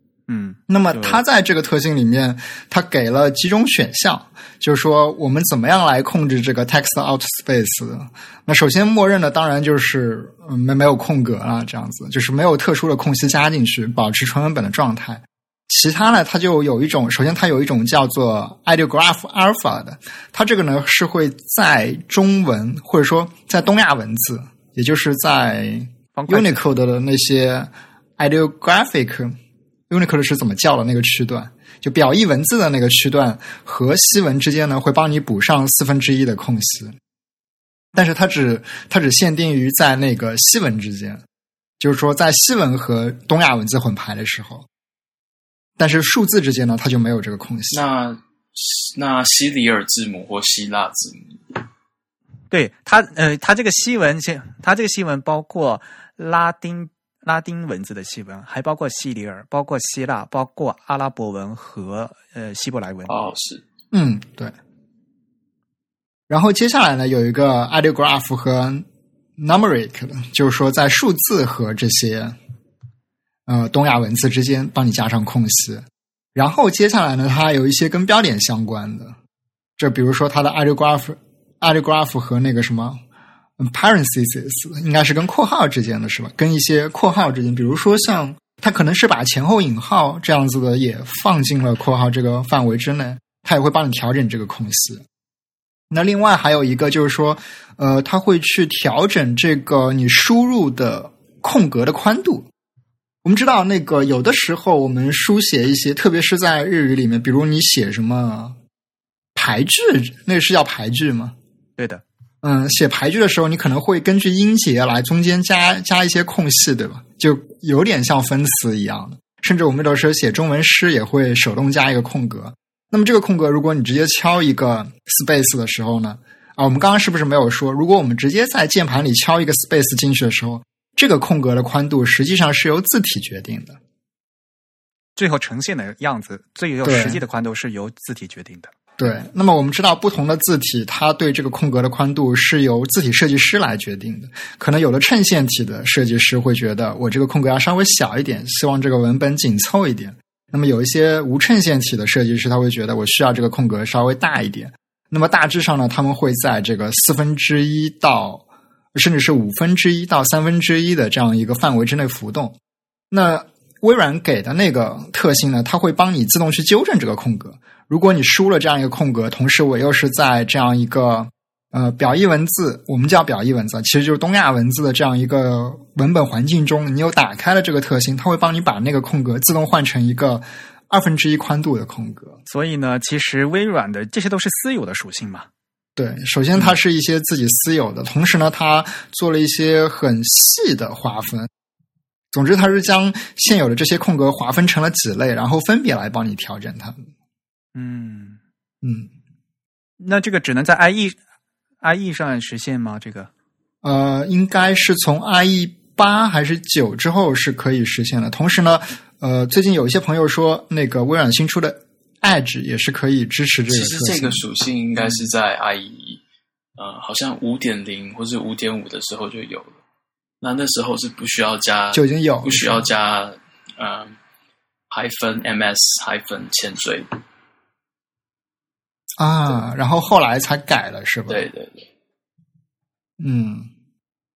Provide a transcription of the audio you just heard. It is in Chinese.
嗯，那么它在这个特性里面，它给了几种选项，就是说我们怎么样来控制这个 text out space。那首先默认的当然就是嗯没没有空格啊，这样子就是没有特殊的空隙加进去，保持纯文本的状态。其他呢，它就有一种，首先它有一种叫做 ideograph alpha 的，它这个呢是会在中文或者说在东亚文字，也就是在 Unicode 的那些 ideographic。Unicode 是怎么叫的那个区段，就表意文字的那个区段和西文之间呢，会帮你补上四分之一的空隙，但是它只它只限定于在那个西文之间，就是说在西文和东亚文字混排的时候，但是数字之间呢，它就没有这个空隙。那那西里尔字母或希腊字母，对它呃，它这个西文先，它这个西文包括拉丁。拉丁文字的西文还包括西里尔，包括希腊，包括阿拉伯文和呃希伯来文。哦，是，嗯，对。然后接下来呢，有一个 ideograph 和 numeric 的，就是说在数字和这些呃东亚文字之间帮你加上空隙。然后接下来呢，它有一些跟标点相关的，就比如说它的 ideograph ideograph 和那个什么。Parentheses 应该是跟括号之间的是吧？跟一些括号之间，比如说像它可能是把前后引号这样子的也放进了括号这个范围之内，它也会帮你调整这个空隙。那另外还有一个就是说，呃，它会去调整这个你输入的空格的宽度。我们知道，那个有的时候我们书写一些，特别是在日语里面，比如你写什么排句，那是叫排句吗？对的。嗯，写排句的时候，你可能会根据音节来中间加加一些空隙，对吧？就有点像分词一样的。甚至我们有时候写中文诗也会手动加一个空格。那么这个空格，如果你直接敲一个 space 的时候呢？啊，我们刚刚是不是没有说，如果我们直接在键盘里敲一个 space 进去的时候，这个空格的宽度实际上是由字体决定的。最后呈现的样子，最有实际的宽度是由字体决定的。对，那么我们知道，不同的字体，它对这个空格的宽度是由字体设计师来决定的。可能有的衬线体的设计师会觉得，我这个空格要稍微小一点，希望这个文本紧凑一点。那么有一些无衬线体的设计师，他会觉得我需要这个空格稍微大一点。那么大致上呢，他们会在这个四分之一到甚至是五分之一到三分之一的这样一个范围之内浮动。那微软给的那个特性呢，它会帮你自动去纠正这个空格。如果你输了这样一个空格，同时我又是在这样一个呃表意文字，我们叫表意文字，其实就是东亚文字的这样一个文本环境中，你又打开了这个特性，它会帮你把那个空格自动换成一个二分之一宽度的空格。所以呢，其实微软的这些都是私有的属性嘛。对，首先它是一些自己私有的，同时呢，它做了一些很细的划分。总之，它是将现有的这些空格划分成了几类，然后分别来帮你调整它们。嗯嗯，那这个只能在 IE IE 上实现吗？这个呃，应该是从 IE 八还是九之后是可以实现的。同时呢，呃，最近有一些朋友说，那个微软新出的 Edge 也是可以支持这个。其实这个属性应该是在 IE 呃，好像五点零或者五点五的时候就有了。那那时候是不需要加，就已经有不需要加呃，hyphen ms hyphen 前缀。啊，然后后来才改了，是吧？对对对，嗯，